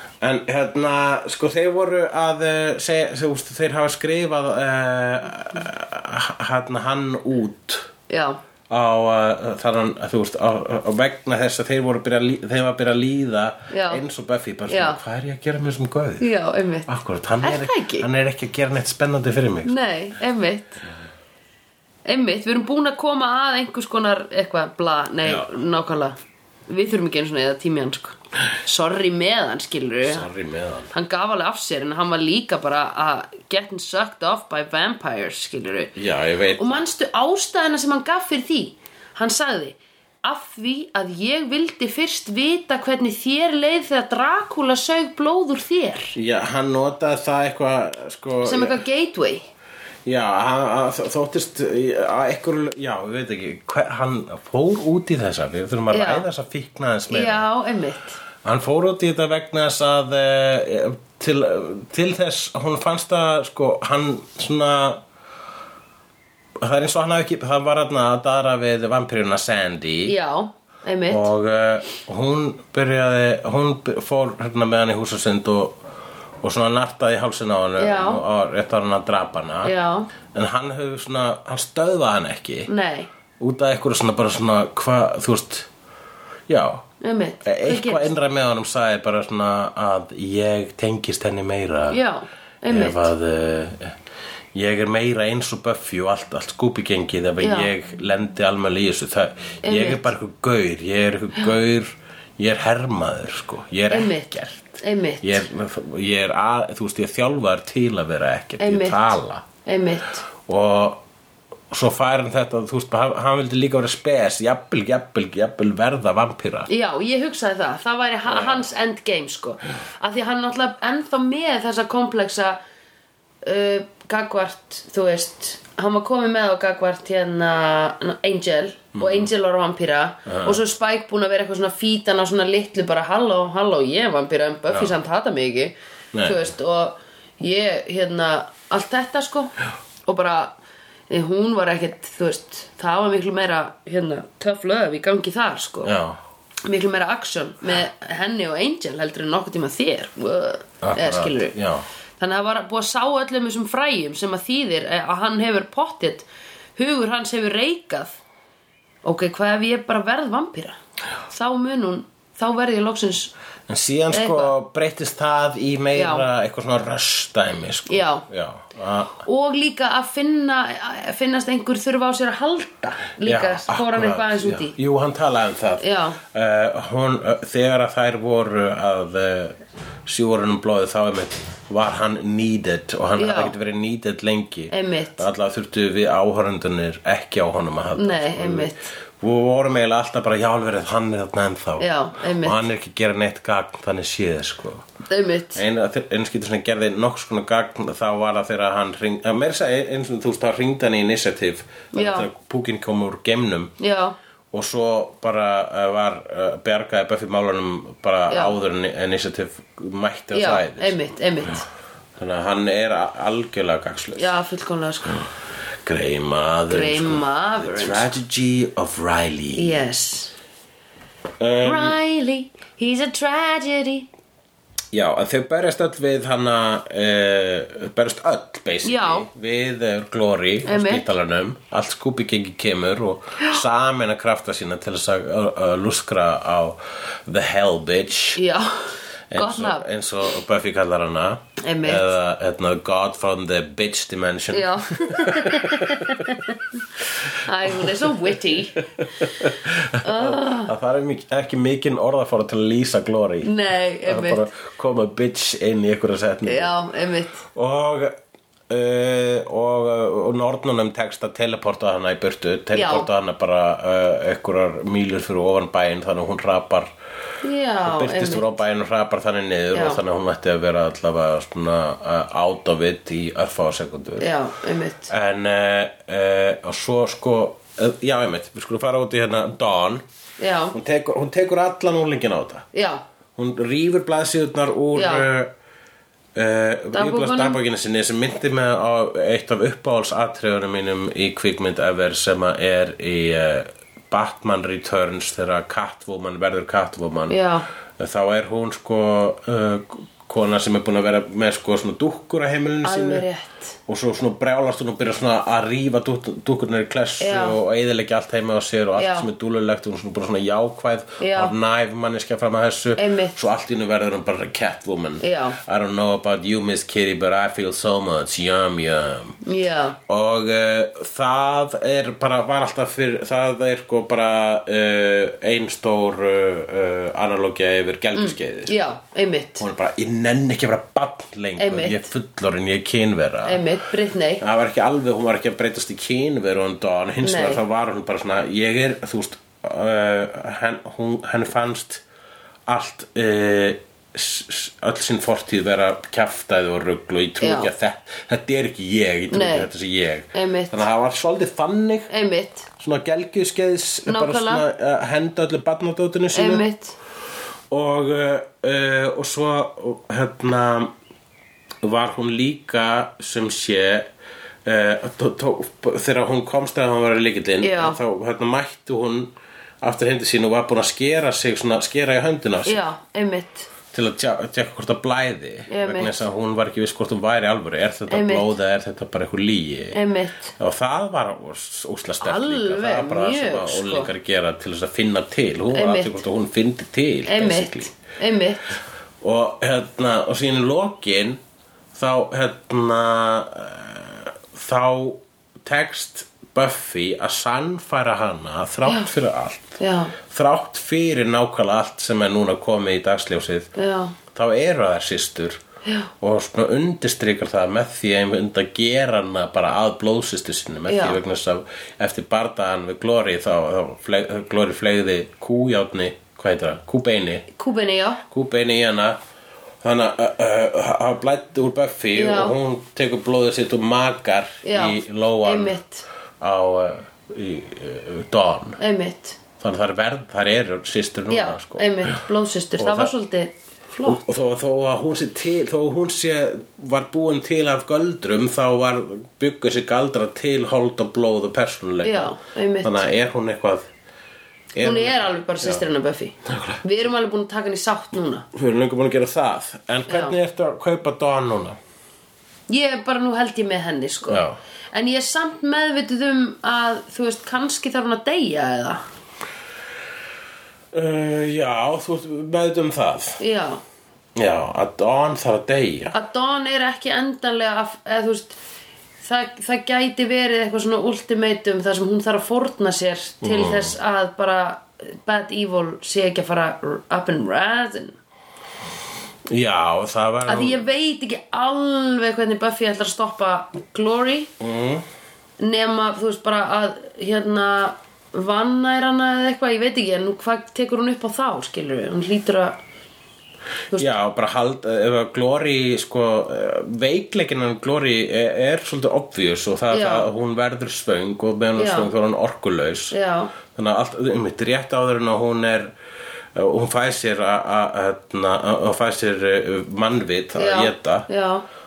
En hérna, sko þeir voru að eh, segja, þú veist, þeir hafa skrifað uh, hérna hann út Já, á uh, þannan, þú veist, á, á vegna þess að þeir voru að byrja, að lí- þeir var að byrja að líða Já. eins og Buffy, bara Já. svona, hvað er ég að gera með þessum gauð? já, einmitt Akkurat, hann Er er, það ekki? hann er ekki að gera neitt spennandi fyrir mig. Nei, einmitt Einmitt, við erum búin að koma að einhvers konar eitthvað, bla, nei, Já. nákvæmlega Við þurfum ekki einu svona eða tími hann sko Sorry með hann, skilur við Sorry með hann. Hann gaf alveg af sér en hann var líka bara að getting sucked off by vampires, skilur við Já, ég veit. Og manstu ástæðina sem hann gaf fyrir því? Hann sagði, af því að ég vildi fyrst vita hvernig þér leið þegar Dracula sög blóð úr þér. Já, hann notaði það eitthvað, sko, Sem eitthvað gateway. já, hann, að- þó- þóttist, að eitthvað, já, ég veit ekki, hver, hann fór út í þessa, við þurfum að Já. ræða þessa fíkna þess með. Já, einmitt. Hann fór út í þetta vegna þess að eh, til, til þess hún fannst að sko hann svona það er eins og hann hafi ekki það var hann að dara við vampiruna Sandy Já, einmitt. og uh, hún byrjaði hún by- fór hérna með hann í húsasund og, og svona nartaði í hálsinn á hann Já. og, og rétt var hann að drapa hana Já. en hann hefur svona, hann stöðvaði hann ekki Nei, út af einhverju svona bara svona hvað, þú veist já, einmitt. Hvað Eh, eitthvað gerist? innra með honum sagði bara svona að ég tengist henni meira Já. einmitt. ef að uh, ég er meira eins og Buffy og allt, allt skúpigengið ef Já. að ég lendi almenlega í þessu það, ég er Einmitt. bara eitthvað gaur ég er eitthvað gaur, ég er hermaður sko. ég er Einmitt. ekkert Einmitt. ég er, ég er að, þú veist, ég er þjálfaður til að vera ekkert, Einmitt. ég tala Einmitt. og svo fær hann þetta, þú veist, hann, hann vildi líka vera spes, jafnvel, jafnvel, jafnvel verða vampíra Já, ég hugsaði það, það væri ha hans endgame sko, af því hann náttúrulega ennþá með þessa komplexa uh, gagvart þú veist, hann var komið með á gagvart hérna na, Angel Mhm. og Angel var vampíra og svo Spike búin að vera eitthvað svona fítan á svona litlu bara halló, halló, ég er vampíra en Buffy Já. samt hata mig ekki Nei. þú veist, og ég, hérna allt þetta sko og bara, eh, hún var ekkert þú veist, það var miklu meira hérna, tough love í gangi þar sko Já, miklu meira action með henni og Angel heldur en nokkuð tíma þér Böh, eða Akkurat, skilur já. þannig að það var búið að sá öllum þessum fræjum sem að þýðir eh, að hann hefur pottitt hugur hans hefur reikað ok, hvað ef ég bara verð vampíra þá mun hún, þá verð ég loksins en síðan sko Eitthvað. breytist það í meira Já. eitthvað svona röstdæmi sko. Já. Já. að- og líka að finna að finnast einhver þurfa á sér að halda líka, Já, fór hann akkurat, eitthvað aðeins út já. í Jú, hann talaði um það Já. uh, hún, uh, Þegar að þær voru að uh, sjórunum blóðið þá einmitt var hann needed og hann Já. hafði ekkert verið needed lengi Einmitt. Alla þurftu við áhörundunir ekki á honum að halda Nei, Sko, einmitt. Við við vorum eiginlega alltaf bara jálverið hann er þarna ennþá Já, einmitt. og hann er ekki að gera neitt gagn þannig séð sko einmitt, einu einskýtur sem hann gerði nokks konar gagn þá var það þegar hann hring, að meira segja eins og þú veist þá hringdi hann í initiative Já. þegar púkinn kom úr gemnum já, og svo bara uh, var uh, bjargaði Buffy málunum bara Já. áður en initiative mætti á já, það einmitt, einmitt þannig að hann er a- algjörlega gagslaus já, fullkomlega sko greimaður Greimaður, sko. sko. tragedy of Riley yes um, Riley, he's a tragedy Já, að þau berjast öll við hana uh, berjast öll, basically Já. við uh, Glory á Einmitt. spítalanum allt skúpi gengi kemur og samin að krafta sína til þess að uh, uh, luskra á The Hell Bitch Já, gott eins og, nafn eins og Buffy kallar hana Einmitt. eða hérna, God from the Bitch Dimension Já Æ, hún er svo witty það þarf mik- ekki mikinn orðafóra til að lýsa Glory Nei, það er einmitt bara að koma bitch inn í einhverja setning Já, einmitt og Uh, og, og nornunum tekst að teleporta hana í burtu teleporta hana bara uh, einhverjar mýlur fyrir ofan bæinn þannig að hún rapar Já, byrtist einmitt úr á bæinn og rapar þannig niður Já. og þannig að hún ætti að vera allavega svona uh, out of it í örfáa sekundur Já, einmitt en uh, uh, og svo sko uh, já einmitt, við skulum fara út í hérna Dawn Já, hún tekur, hún tekur allan úrlingin á þetta já, hún rýfur blaðsíðurnar úr Já. uh, uh, Dagbókunum. dagbókinu sinni sem myndi með á eitt af uppáhaldsatriðunum mínum í kvikmynd ever sem að er í uh, Batman Returns þegar Catwoman verður Catwoman Já. þá er hún sko uh, kona sem er búin að vera með sko svona dúkkur á heimilinu sínu alveg rétt og svo svona brjálast hún og byrja svona að rífa dúkurnar í klessu Já. og eiðilegja allt heima á sér og allt Já. sem er dúlulegt og hún svona bara svona jákvæð Já. og næf manneskja fram að þessu Einmitt. svo allt í hennu verður hún bara catwoman Já. I don't know about you miss kitty but I feel so much yum yum Já, og uh, það er bara var alltaf fyrir það er sko bara uh, ein stór uh, uh, analógia Mm. yfir gelfiskeiði já, einmitt hún er bara, ég nenni ekki að vera bann lengur Einmitt. ég er fullorinn, ég er kynvera Einmitt, Britney það var ekki alveg, hún var ekki að breytast í kynveru en Dawn, hins Nei. vegar þá var hún bara svona ég er, þú veist uh, henn, hún, henn fannst allt uh, s- s- öll sinn fortíð vera kjaftaði og rugl og ég trú Já. ekki að þetta þetta er ekki ég, ég trú Nei. ekki að þetta sé ég Einmitt. þannig að það var svolítið þannig Einmitt, svona gelgjuskeiðs bara Nákvæmlega. svona uh, henda öllu barnadótinu sínu einmitt og, uh, og svo hérna var hún líka sem sé uh, tó, tó, þegar hún komst að hún var í líkildin Já. þá hérna, mætti hún aftur hindi sín og var búin að skera sig svona, skera í höndina sig, Já, einmitt til að tjá- tjekka hvort það blæði Einmitt. vegna þess að hún var ekki viss hvort hún væri alvöru er þetta Einmitt. blóð eða er þetta bara eitthvað lígi Einmitt og það var úsla sterk líka það var Alveg, bara mjög, svona sko. ólingar gera til þess að finna til hún var Einmitt. aftur hvort að hún fyndi til basically Einmitt, einmitt og hérna og síðan í lokin þá hérna eh, þá tekst Buffy að sannfæra hana þrátt fyrir allt Já, þrátt fyrir nákvæmlega allt sem er núna komið í dagsljósið já, þá eru þær systur Já. og svona undirstrykar það með því einmitt að gera hana bara að blóðsýstu sinni með Já. því vegna þess að eftir bardaðan við Glory þá, þá fleg, Glory flegði kújátni, hvað heitir það, kúbeini kúbeni, já kúbeini í hana þannig að uh, uh, hann blætti úr Buffy Já. og hún tekur blóðið sitt og makar Já, í lóan einmitt. á uh, í, uh, Dawn Einmitt, þannig að það er verð, það eru systur núna já, sko. einmitt, blóðsystur Og Það var það- svolítið og flott þó, þó að hún sé til þó að hún sé var búin til af göldrum þá var bygguð sér galdra til hold og blóð og persónuleika Já, einmitt. þannig að er hún eitthvað Hún er alveg bara sýstir hennar Buffy Við erum alveg búin að taka henni sátt núna við erum lengur búin að gera það en hvernig ertu að kaupa Dawn núna Ég er bara nú held ég með henni sko Já. En ég er samt meðvituð um að þú veist, kannski þarf hún að deyja eða uh, já, þú ert meðut um það Já, já, að Dawn þarf að deyja að Dawn er ekki endanlega að, eða þú veist það, það gæti verið eitthvað svona ultimatum þar sem hún þarf að forna sér til Mhm. þess að bara bad evil sé ekki að fara up and rising já, það var að því ég veit ekki alveg hvernig Buffy ætlar að stoppa Glory mm, nema þú veist bara að hérna vannær hana eða eitthvað, ég veit ekki en nú hvað tekur hún upp á þá skilur við, hún hlýtur að já, bara hald ef að Glory, sko eh, veikleikinn hann Glory er, er svolítið obvious og Já. það er það að hún verður svöng og meðan Já. hún er svöng þá er hann orkulaus já, þannig að allt, um mitt rétt áður en að hún er eh, hún fæ sér að- að hérna, að- hún fæ sér eh, mannvit að já, geta já,